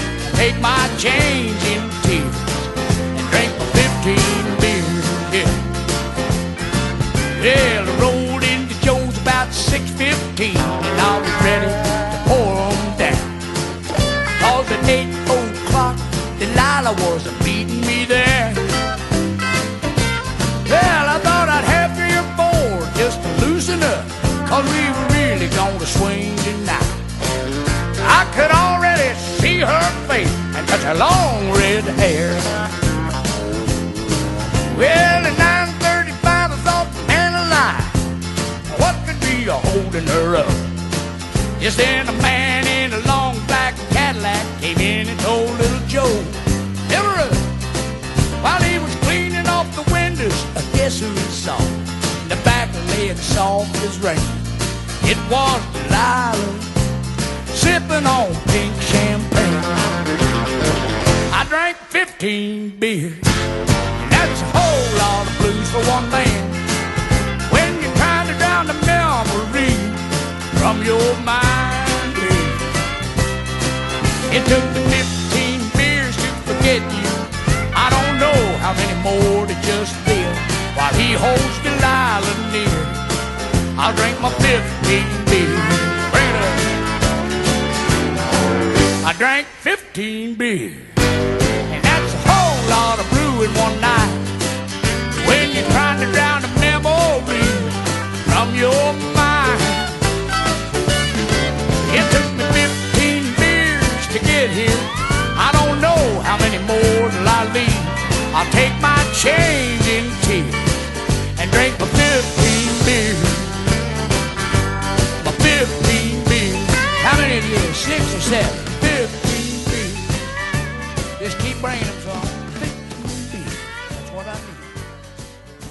Take my change in tears and drink my 15 beers. Yeah. Well, I rolled into Joe's about 6.15 And I was ready to pour 'em down Cause at 8 o'clock Delilah was meeting me there Well, I thought I'd have three or four Just to loosen up Cause we were really gonna swing tonight I could already see her face And such a long red hair well, at 9.35 I thought, man alive, what could be a holding her up? Just then a man in a long black Cadillac came in and told little Joe, Never up. While he was cleaning off the windows, I guess who he saw? In the back leg soft as rain. It was Delilah, sipping on pink champagne. I drank 15 beers. That's a whole lot of blues for one man. When you're trying to drown the memory from your mind, yeah. it took the 15 beers to forget you. I don't know how many more to just feel while he holds Delilah near. I'll drink my 15 beers. Bring it up. I drank 15 beers. And that's a whole lot of brew in one night. When you're trying to drown a memory from your mind. It took me 15 beers to get here. I don't know how many more till I leave. I'll take my change in tears and drink my 15 beers. My 15 beers. How many of you? Six or seven? uh,